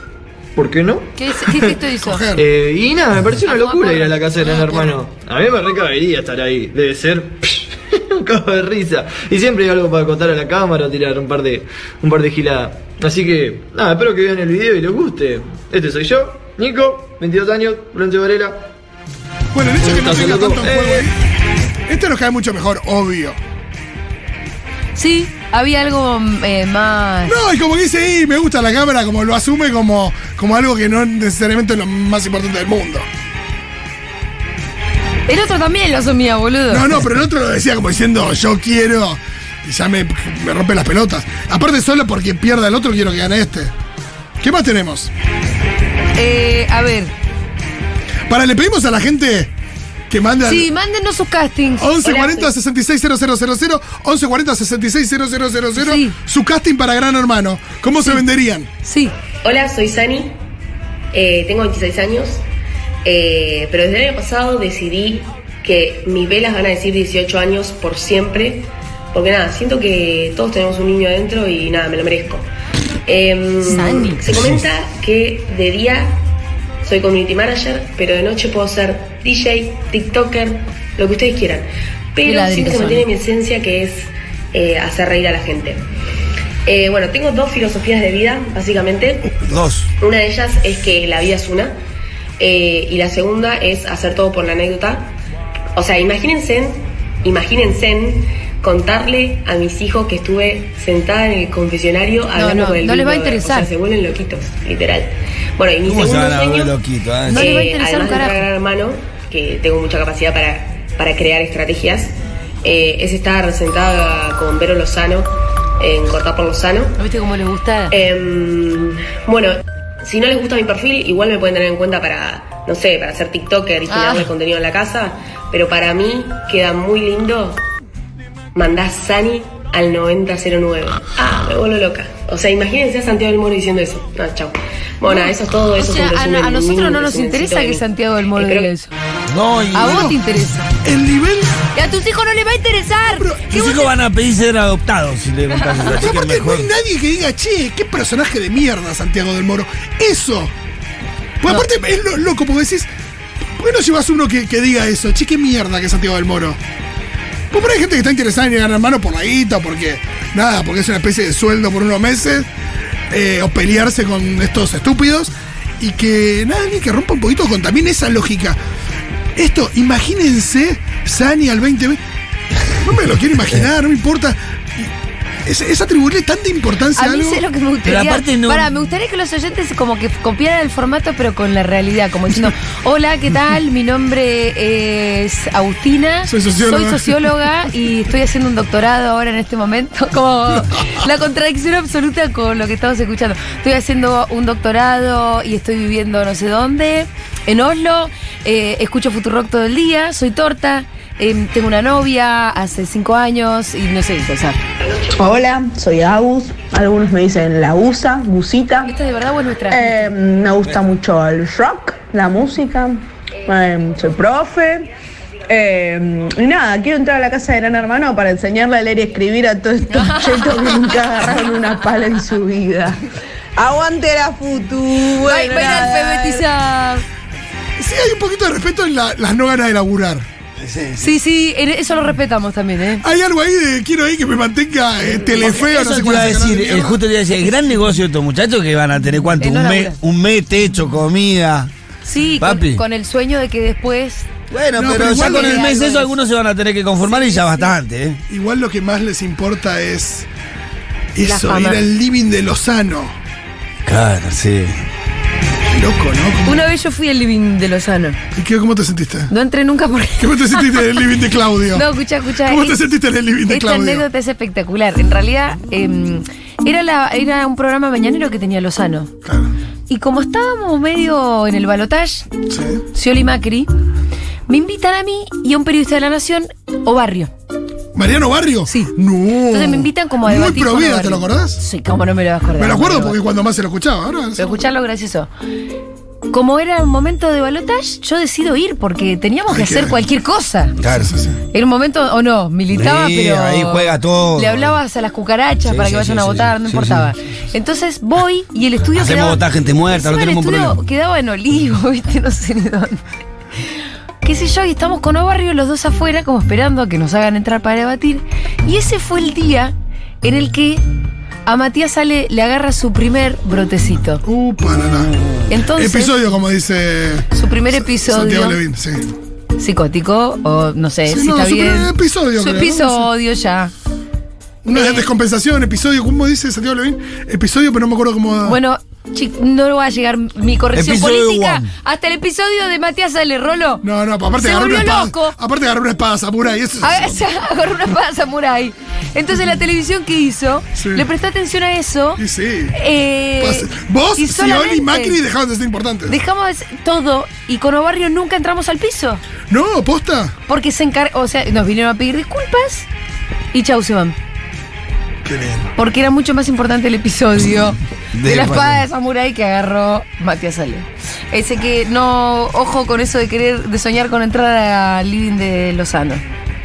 ¿Por qué no? ¿Qué, es- qué gesto hizo? Coger. Eh, y nada, me pareció una Ah, locura porra. ir a la casa de Gran Ah, hermano. A mí me recabería estar ahí. Debe ser un cago de risa. Y siempre hay algo para contar a la cámara, tirar un par de un par de giladas. Así que, nada, espero que vean el video y les guste. Este soy yo, Nico, 22 años, Florencio Varela. Bueno, el hecho de que no Está tenga saludo. tanto juego Eh. ahí. Este nos cae mucho mejor, obvio. Sí, había algo mm, eh, más. No, y como que dice, "Y, me gusta la cámara, como lo asume como, como algo que no necesariamente es lo más importante del mundo. El otro también lo asumía, boludo. No, no, pero el otro lo decía como diciendo, yo quiero. Y ya me, me rompe las pelotas. Aparte, solo porque pierda el otro, quiero que gane este. ¿Qué más tenemos? Eh, a ver. Para, le pedimos a la gente que mande al Sí, mándenos sus castings. 1140 660000 1140 660000 Sí. su casting para Gran Hermano. ¿Cómo se venderían? Sí. Hola, soy Sani, eh, tengo 26 años, eh, pero desde el año pasado decidí que mis velas van a decir 18 años por siempre, porque nada, siento que todos tenemos un niño adentro y nada, me lo merezco. Em, Sani. Se comenta que de día soy community manager, pero de noche puedo ser DJ, TikToker, lo que ustedes quieran. Pero Milagro, siempre se Sani. mantiene mi esencia que es eh, hacer reír a la gente. Eh, bueno, tengo dos filosofías de vida, básicamente. Dos. Una de ellas es que la vida es una. eh, y la segunda es hacer todo por la anécdota. O sea, imagínense, imagínense contarle a mis hijos que estuve sentada en el confesionario hablando no, con el no les va a Big Brother. interesar. O sea, se vuelven loquitos, literal. Bueno, y mi ¿Cómo se segundo van a volver sueño, loquitos, ah? No les va a eh, interesar un además de carajo. ser gran hermano, que tengo mucha capacidad para, para crear estrategias, eh, es estar sentada con Vero Lozano en Cortar por Lozano. ¿No viste cómo le gusta? Eh, Em, bueno, si no les gusta mi perfil, igual me pueden tener en cuenta para, no sé, para ser TikToker y generar Ah. contenido en la casa. Pero para mí queda muy lindo mandar Sani al 9009. Ah, me vuelvo loca. O sea, imagínense a Santiago del Moro diciendo eso. No, chau. Bueno, nada, eso es todo. Eso O es sea, un a- resumen, a, un nosotros mínimo no nos resumencito interesa de Eh, que mí. Santiago del Moro Espero diga eso. No, y A vos no. te interesa. El nivel. Y a tus hijos no les va a interesar. ¿Qué tus vos- hijos van a pedir ser adoptados si le contás eso, así que Aparte, no mejor. hay nadie que diga, che, qué personaje de mierda Santiago del Moro. Eso. Pues aparte, es lo- loco, porque decís, ¿por qué no llevas uno que, que diga eso? Che, qué mierda que es Santiago del Moro. Pues por ahí hay gente que está interesada en ganar mano por la guita, porque nada, porque es una especie de sueldo por unos meses, eh, o pelearse con estos estúpidos, y que nada, alguien que rompa un poquito con también esa lógica. Esto, imagínense Sani al 2020. No me lo quiero imaginar, no me importa. Y Es, es atribuirle tanta importancia A a, mí algo. sé lo que me gustaría. Pero aparte no- Pará, me gustaría que los oyentes como que copiaran el formato, pero con la realidad, como diciendo, hola, ¿qué tal? Mi nombre es Agustina. Soy socióloga." Soy socióloga y estoy haciendo un doctorado ahora en este momento. Como la contradicción absoluta con lo que estamos escuchando. Estoy haciendo un doctorado y estoy viviendo no sé dónde, en Oslo. Eh, escucho Futurock todo el día, soy torta. em, tengo una novia hace cinco años y no sé, o sea, Hola, soy Agus. Algunos me dicen la USA, Gusita. ¿esta es de verdad o es nuestra? Eh, me gusta mucho el rock, la música. Eh, soy profe. Eh, y nada, quiero entrar a la casa de Gran Hermano para enseñarle a leer y escribir a todos estos chetos que nunca agarraron una pala en su vida. Aguante la futu. Ay, Bueno, va a ir a nada. alfabetizar. Sí, hay un poquito de respeto en la- las no ganas de laburar. Sí, sí, en- eso lo respetamos también, ¿eh? Hay algo ahí de quiero ahí que me mantenga eh, telefeo, Eso no sé te iba a cuál es el canal decir, de eh, mierda. justo te iba a decir, el gran negocio de estos muchachos que van a tener cuánto, Eh, no un, mes, laburan. un mes, techo, comida. Sí, con- Papi. Con, el sueño de que después. Bueno, No, pero, pero ya igual con tiene el mes algo eso de- algunos se van a tener que conformar y ya bastante, ¿eh? Igual lo que más les importa es La eso, fama. ir al living de Lozano. Claro, sí. Loco, ¿no? Una vez yo fui al living de Lozano. ¿Y qué, cómo te sentiste? No entré nunca porque. ¿Cómo te sentiste en el living de Claudio? No, escucha, escucha. ¿Cómo te sentiste en el living de Esta Claudio? anécdota es espectacular. En realidad, eh, era, la, era un programa mañanero que tenía Lozano. Claro, Y como estábamos medio en el balotage, sí. Scioli Macri, me invitan a mí y a un periodista de la Nación o Barrio. ¿Mariano Barrio? Sí. No. Entonces me invitan como a debatir. Uh, Muy con provida, ¿te Barrio. lo acordás? Sí, cómo no me lo vas a acordar. Me lo acuerdo Pero- porque cuando más se lo escuchaba. Ahora, Pero escucharlo gracioso. Como era un momento de balotage, yo decido ir porque teníamos que Hay que- hacer cualquier cosa. Claro. Sí, sí, sí. Era un momento, o no, militaba, Sí, pero. ahí juega todo. Le hablabas a las cucarachas Sí, para sí, que vayan sí, a sí, votar, no sí, importaba. Entonces voy y el estudio Hacemos quedaba. votar gente muerta, no Encima el tenemos estudio problema. Quedaba en olivo, viste, no sé ni dónde. Qué sé yo, y estamos con Obarrio los dos afuera, como esperando a que nos hagan entrar para debatir. Y ese fue el día en el que a Matías Sale le agarra su primer brotecito. Uh, parará. Entonces, Episodio, como dice su primer Santiago episodio Levin, sí. psicótico, o no sé Sí, si no, está su bien. primer episodio, Su creo, ¿no? episodio ya. Una Eh. descompensación, episodio, ¿cómo dice Santiago Levin? Episodio, pero no me acuerdo cómo. Bueno, chi- no va a llegar mi corrección Episodio política one. hasta el episodio de Matías Ale Rolo. No, no, aparte Se agarró una volvió espada. loco. Aparte agarró una espada samurai. Eso es- A- se agarró una espada samurái. Entonces la televisión que hizo, Sí. le prestó atención a eso. Y sí. eh, Pase. Vos, y Scioli y solamente Macri dejaron de ser importantes. Dejamos todo y con Obarrio nunca entramos al piso. no, posta. Porque se encarga, o sea, nos vinieron a pedir disculpas y chau se van. Qué bien. Porque era mucho más importante el episodio de, De la Matías. espada de samurái que agarró Matías Ale. Ese que no, ojo con eso de querer, de soñar con entrar al living de Lozano.